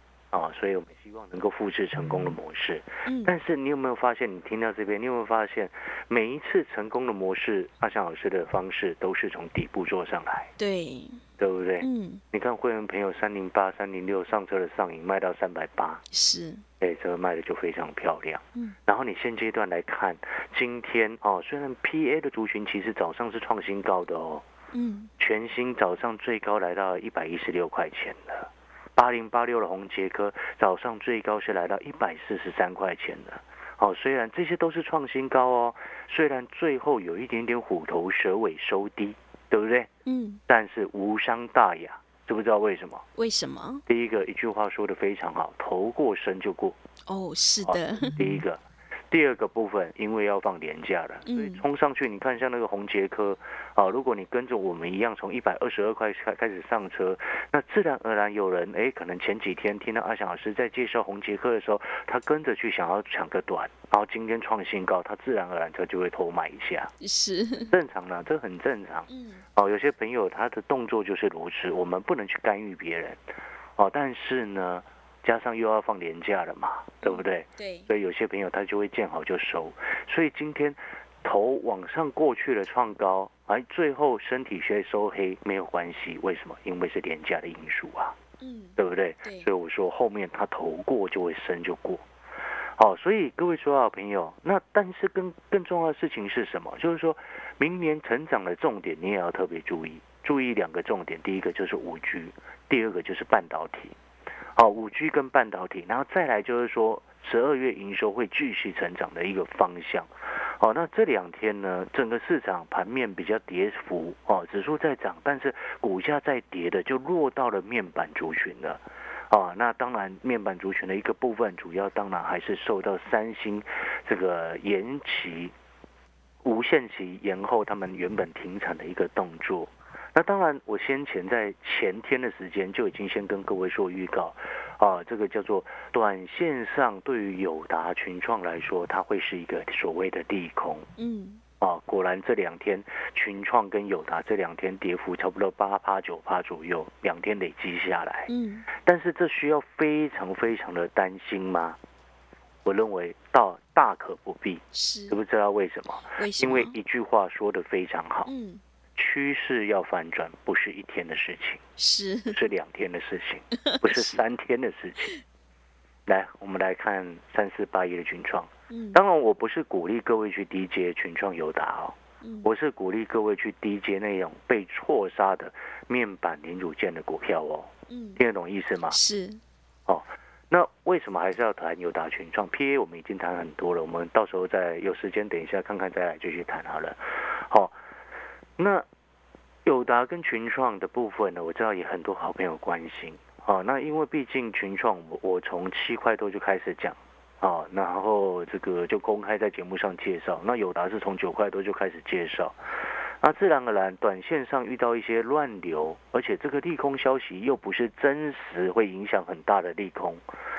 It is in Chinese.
啊，所以我们希望能够复制成功的模式。嗯，但是你有没有发现，你听到这边，你有没有发现，每一次成功的模式，阿翔老师的方式都是从底部做上来，对，对不对？嗯你看会员朋友三零八、三零六上车的上影卖到三百八，是，哎，这个卖的就非常漂亮。嗯然后你现阶段来看，今天哦，虽然 PA 的族群其实早上是创新高的哦，嗯全新早上最高来到一百一十六块钱了，八零八六的红杰科早上最高是来到一百四十三块钱了。哦，虽然这些都是创新高哦，虽然最后有一点点虎头蛇尾收低，对不对？嗯，但是无伤大雅，知不知道为什么？为什么？第一个一句话说的非常好，头过身就过。哦，是的， 第一个，第二个部分，因为要放年假了，所以嗯冲上去，你看像那个红杰科啊，如果你跟着我们一样从一百二十二块开开始上车，那自然而然有人哎，可能前几天听到阿啊翔老师在介绍红杰科的时候，他跟着去想要抢个短，然后今天创新高，他自然而然他就会偷买一下，是，正常啦，这很正常。嗯哦，有些朋友他的动作就是如此，我们不能去干预别人。哦，但是呢，加上又要放年假了嘛，对不对？对，所以有些朋友他就会见好就收。所以今天头往上过去了创高，而最后身体却收黑没有关系，为什么？因为是廉价的因素啊，嗯，对不对？对所以我说后面它头过就会升就过。好，所以各位说好朋友，那但是更更重要的事情是什么？就是说明年成长的重点，你也要特别注意，注意两个重点，第一个就是五 G，第二个就是半导体。好，五 G 跟半导体，然后再来就是说十二月营收会继续成长的一个方向。好，那这两天呢，整个市场盘面比较跌幅，哦，指数在涨，但是股价在跌的就落到了面板族群了。啊，那当然，面板族群的一个部分，主要当然还是受到三星这个延期、无限期延后他们原本停产的一个动作。那当然，我先前在前天的时间就已经先跟各位说预告，啊，这个叫做短线上对于友达群创来说，它会是一个所谓的利空。嗯，啊，果然这两天群创跟友达这两天跌幅差不多八趴九趴左右，两天累积下来。嗯，但是这需要非常非常的担心吗？我认为到大可不必，是知不知道为什么？为什因么？为一句话说的非常好，嗯，趋势要反转不是一天的事情，是是两天的事情，不是三天的事情。来，我们来看三四八一的群创。嗯当然，我不是鼓励各位去低接群创友达哦，嗯我是鼓励各位去低接那种被错杀的面板零组件的股票哦，嗯听得懂意思吗？是那为什么还是要谈友达群创？P A 我们已经谈很多了，我们到时候再有时间等一下看看再来继续谈好了。好、那友达跟群创的部分呢，我知道也很多好朋友关心。哦，那因为毕竟群创我，我从七块多就开始讲，哦，然后这个就公开在节目上介绍。那友达是从九块多就开始介绍，那自然而然，短线上遇到一些乱流，而且这个利空消息又不是真实，会影响很大的利空。